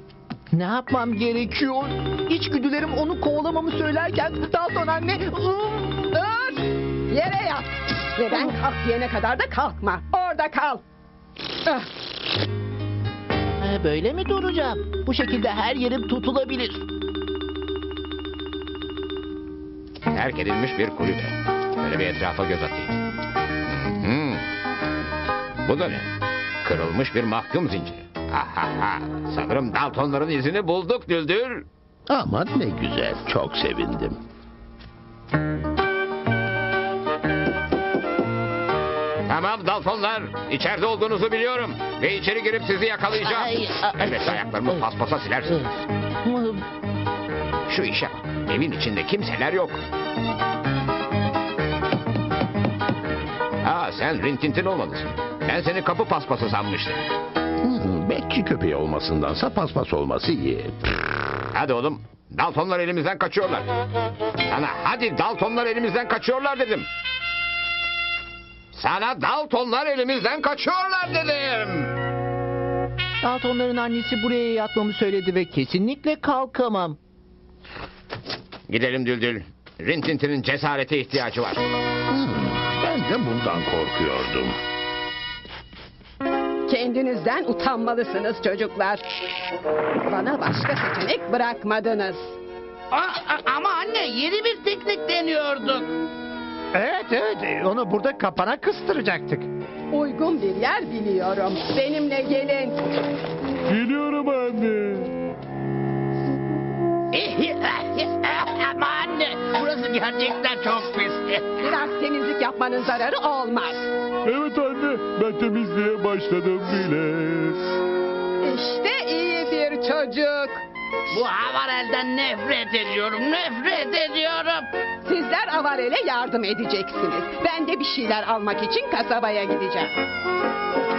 Ne yapmam gerekiyor? İçgüdülerim onu kovalamamı söylerken Dalton anne... Dur! Yere yat. Ve ben kalk diyene kadar da kalkma. Orada kal. Ah, Ha, Böyle mi duracağım? Bu şekilde her yerim tutulabilir. Terk edilmiş bir kulübe. Böyle bir etrafa göz atayım. Hmm. Bu da ne? Kırılmış bir mahkum zinciri. Ahaha. Sanırım Daltonların izini bulduk Düldül. Aman ne güzel, çok sevindim. Tamam Daltonlar. içeride olduğunuzu biliyorum. Ve içeri girip sizi yakalayacağım. Ay, ay, Elbette ayaklarımı paspasa silersiniz. Şu işe bak. Evin içinde kimseler yok. Aa sen Rintintin olmalısın. Ben seni kapı paspası sanmıştım. Hmm, bekçi köpeği olmasındansa paspas olması iyi. Hadi oğlum. Daltonlar elimizden kaçıyorlar. Sana hadi Daltonlar elimizden kaçıyorlar dedim. Sana Daltonlar elimizden kaçıyorlar dedim. Daltonların annesi buraya yatmamı söyledi ve kesinlikle kalkamam. Gidelim Düldül. Rintintin'in cesarete ihtiyacı var. Hmm, ben de bundan korkuyordum. kendinizden utanmalısınız çocuklar. Bana başka seçenek bırakmadınız. Aa, a- ama anne yeni bir teknik deniyorduk. Evet evet onu burada kapana kıstıracaktık. Uygun bir yer biliyorum. Benimle gelin. Geliyorum anne. ama anne burası gerçekten çok pisti. Biraz temizlik yapmanın zararı olmaz. Evet anne, ben temizliğe başladım bile. İşte iyi bir çocuk. Bu havarelden nefret ediyorum. Nefret ediyorum. Avarel'e yardım edeceksiniz. Ben de bir şeyler almak için kasabaya gideceğim.